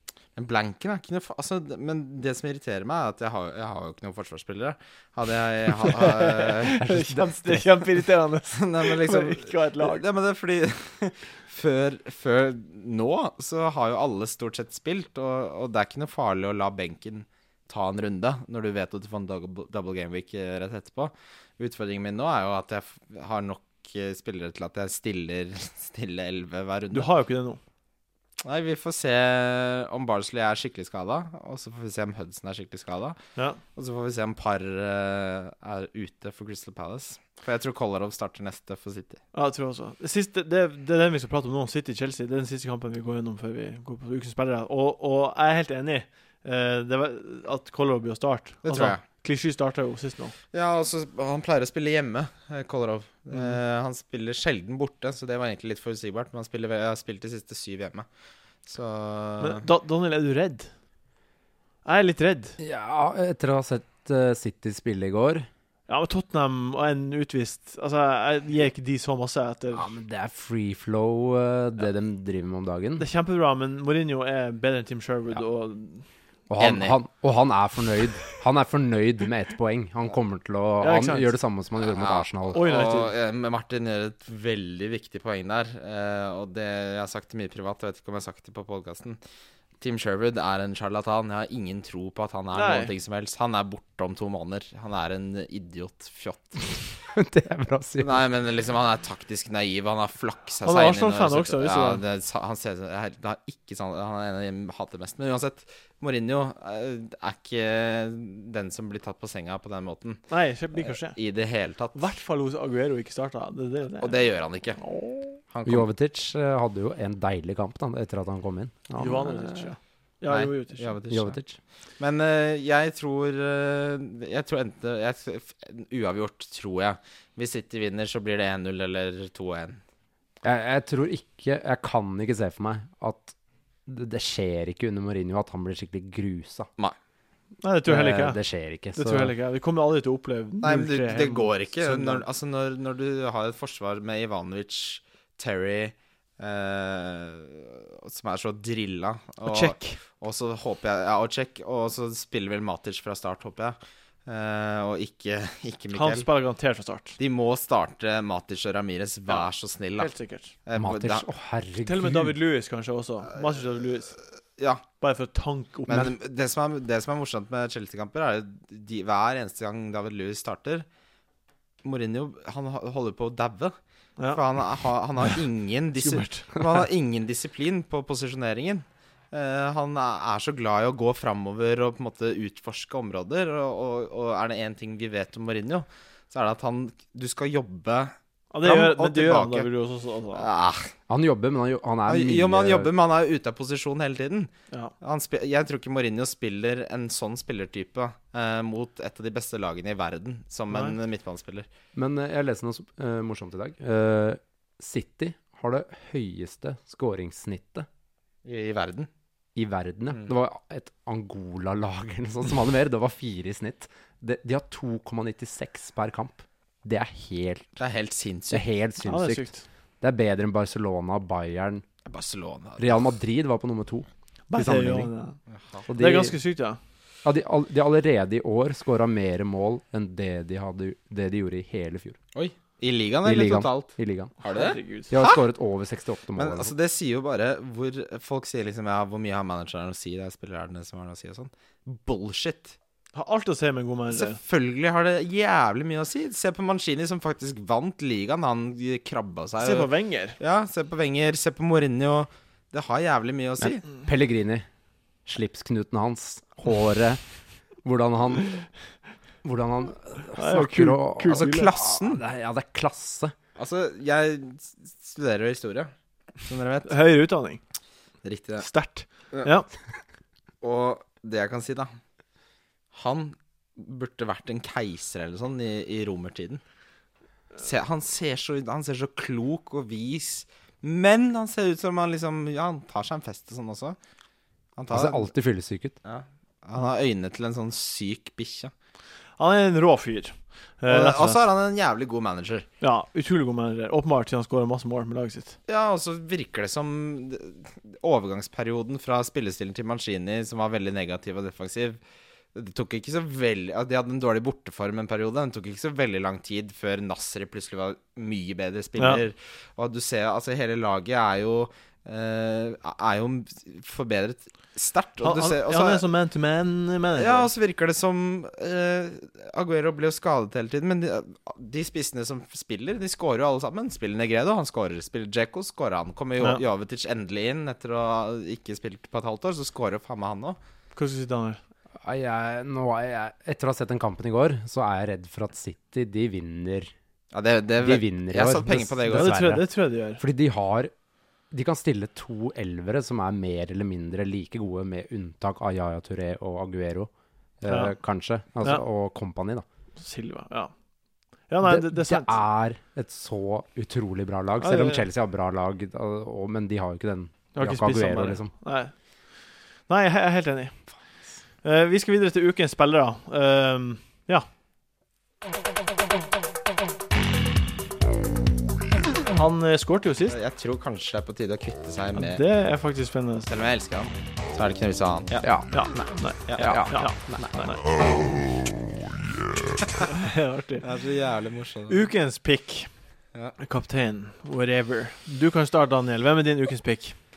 Men blanken er ikke noe fa altså, d- Men det som irriterer meg, er at jeg har, jeg har jo ikke noen forsvarsspillere. Hadde jeg ha, ha, Det er kjempe- det er kjempeirriterende. Nei, men liksom Liksom, ikke ha et lag. Ja, men det er fordi før, før nå så har jo alle stort sett spilt, og, og det er ikke noe farlig å la benken ta en runde når du vet at du får en double, double game week eh, rett etterpå. Utfordringen min nå er jo at jeg f- har nok eh, spillere til at jeg stiller stille 11 hver Du runde. har jo ikke det nå. Nei, vi får se om Barnsley er skikkelig skada, og så får vi se om Hudson er skikkelig skada. Ja. Og så får vi se om Par eh, er ute for Crystal Palace. For jeg tror Kolarov starter neste for City. Ja, jeg tror også. Det, siste, det, det er den vi skal prate om nå, City-Chelsea. Det er den siste kampen vi går gjennom før vi går på ukens spillere. Og, og jeg er helt enig eh, det var, at Color blir å starte. Det tror jeg. Klisjé starta jo sist nå. Ja, altså, han pleier å spille hjemme, eh, Kolarov. Mm. Eh, han spiller sjelden borte, så det var egentlig litt forutsigbart. Men han spiller, vel- har spilt de siste syv hjemme. Så Men da, Daniel, er du redd? Jeg er litt redd. Ja, etter å ha sett eh, City spille i går Ja, men Tottenham og en utvist Altså, jeg gir ikke de så masse etter Ja, men det er free flow, eh, det de driver med om dagen. Det er kjempebra, men Mourinho er bedre enn Tim Sherwood, Ja. og Og han, Enig. han, og han er fornøyd. Han er fornøyd med ett poeng. Han kommer til å Ja, ikke Han sant? gjør det samme som han gjorde mot Ja. Arsenal. Oi, nei, og eh, men Martin gjør et veldig viktig poeng der, eh, og det jeg har sagt det mye privat. Jeg vet ikke om jeg har sagt det på podkasten. Tim Sherwood er en sjarlatan. Jeg har ingen tro på at han er Nei. noen ting som helst. Han er borte om to måneder. Han er en idiot. Fjott. det er bra å si. Nei, men liksom, han er taktisk naiv. Han har flaksa Han er seg inn i Arsenal-fan noe- også, visste du Ja, det? det, sa- han ser det er- det er ikke sånn Han er en av de jeg hater mest. Men uansett, Mourinho eh, er ikke den som blir tatt på senga på den måten Nei, det blir ikke å skje. i det hele tatt. I hvert fall hos Aguero ikke starta. Det, det, det. Og det gjør han ikke. Han kom, Jovetic eh, hadde jo en deilig kamp da, etter at han kom inn. Han, Jovanovic, ja. eh, Ja, Nei, Jovetic. Jovetic, ja. Jovetic. Men eh, jeg tror eh, Jeg tror enten jeg, f- Uavgjort, tror jeg. Hvis City vinner, så blir det 1-0 eller 2-1. Jeg, jeg tror ikke Jeg kan ikke se for meg at det, det skjer ikke under Mourinho at han blir skikkelig grusa. Nei, det tror jeg heller ikke. Det, jeg. det skjer ikke. Det tror jeg heller ikke. jeg. Vi kommer aldri til å oppleve Nei, men 0-3 det, det hjemme. går ikke. Søndag. Når, altså når, når du har et forsvar med Ivanovic, Terry eh, Som er så drilla Og check. Og så håper jeg Ja, og check. Og så spiller vel Matic fra start, håper jeg. Eh, og ikke, ikke Han Mikkel. spiller garantert fra start. De må starte Matic og Ramirez, Ja. vær så snill, da. Helt sikkert. Eh, Matic, da- å herregud. Til og med David Lewis kanskje også. Masse David Lewis. Ja, Bare for å tanke opp men det som, er, det som er morsomt med Chelsea-kamper, er jo de, hver eneste gang David Lewis starter Mourinho han ha- holder på å daue. Ja. For han, har- han, har ingen disi- Skummelt. han har ingen disiplin på posisjoneringen. Eh, han er så glad i å gå framover og på en måte utforske områder. Og, og, og er det én ting vi vet om Mourinho, så er det at han Du skal jobbe Ja, det gjør, Fram og men det gjør han tilbake. David Lewis også. Altså. ah, Han jobber, men han, jo- han er mye Jo, men han jobber, men han er jo ute av posisjon hele tiden. Ja. Han spi- jeg tror ikke Mourinho spiller en sånn spillertype eh, mot et av de beste lagene i verden som en midtbanespiller. Men eh, jeg leste noe som- eh, morsomt i dag. Eh, City har det høyeste skåringssnittet I, i verden. i verden. Mm. ja. Det var et Angola-lag eller noe sånt som hadde mer. Det var fire i snitt. De, de har 2,96 per kamp. Det er helt, Det er helt det er sinnssykt. helt Ja, det er sinnssykt. sykt. det er bedre enn Barcelona, Bayern Barcelona Real Madrid var på nummer to. Bare til det gjør sammenligning. han, ja. Og de, Det er ganske sykt, ja. ja, de, all- de har allerede i år skåra mer mål enn det de, hadde, det de gjorde i hele fjor I ligaen, I eller ligaen. totalt? i ligaen. Har du det? Herregud. De har skåret over 68 mål. Men eller noe. altså, det sier jo bare hvor Folk sier liksom ja, hvor mye har manageren å si, det er spillerne som har noe å si, og sånn. Bullshit. Har alt å si med en god manager. Selvfølgelig har det jævlig mye å si. Se på Mancini, som faktisk vant ligaen. Han krabba seg. Se på Wenger. Ja, se på Wenger, se på Mourinho. Det har jævlig mye å si. Pellegrini. Slipsknuten hans, håret, hvordan han Hvordan han jo snakker kul- og kul altså, bilde. klassen! Det er, ja, det er klasse. Altså, jeg studerer jo historie, som dere vet. Høyere utdanning. Riktig det. Sterkt. Og det jeg kan si, da Han burde vært en keiser eller sånn i, i romertiden. Se, han, ser så, han ser så klok og vis, men han ser ut som han liksom Ja, han tar seg en fest og sånn også. Han, Han tar, ser Altså, alltid fyllesyk ut. ja, han har øynene til en sånn syk bikkje. Han er en rå fyr. Eh, Og altså- rett og og så slett. er han en jævlig god manager. Ja, utrolig god manager. Åpenbart siden han skårer masse mål med laget sitt. Ja, og så virker det som overgangsperioden fra spillestilen til Mancini, som var veldig negativ og defensiv det tok ikke så veldig, at De hadde en dårlig borteform en periode. Det tok ikke så veldig lang tid før Nasri plutselig var mye bedre spiller. Og du ser, altså Hele laget er jo eh, Er jo forbedret sterkt. Og Han, du han, ser- og han så- er som man-to-man-manager. ja, altså- og så virker det som eh, Aguero blir jo skadet hele tiden, men de, de spissene som spiller, de skårer jo alle sammen. Spiller Negredo, han skårer. Spiller Djeko, skårer han. Kommer jo Ja. Jovetic endelig inn etter å ha ikke spilt på et halvt år, så skårer jo faen meg han òg. Hva skal du si, Daniel? Nei, Jeg, nå er jeg, etter å ha sett den kampen i går, så er jeg redd for at City de vinner. Ja, det, det, De vinner i år. Jeg satte penger på det i Ja, går. det, tror Dessverre. jeg, det tror jeg de gjør. Fordi de har De kan stille to elvere som er mer eller mindre like gode, med unntak av Yaya Touré og Aguero, eh, Ja. kanskje. Altså, Ja. Og Company, da. Silva. Ja. Ja, nei, det, det er sant. er et så utrolig bra lag, Ja, selv om det- Chelsea har bra lag, og, og, men de har jo ikke den. Jeg har ikke Jakob spist Aguero, sammen. liksom. Nei. Nei, jeg jeg er helt enig. Eh, vi skal videre til ukens spillere. Um, ja. Han uh, skårte jo sist. Jeg tror kanskje det er på tide å kvitte seg Ja, med det er faktisk spennende. Selv om jeg elsker han, så er det ikke noe vits i å ha han. Ja. Ja. Nei. Nei. Ja. Ja. ja, Nei. nei. Det er Artig. Det er så jævlig morsomt. Ukens pick. Ja. Kaptein, whatever. Du kan starte, Daniel. Hvem er din ukens pick?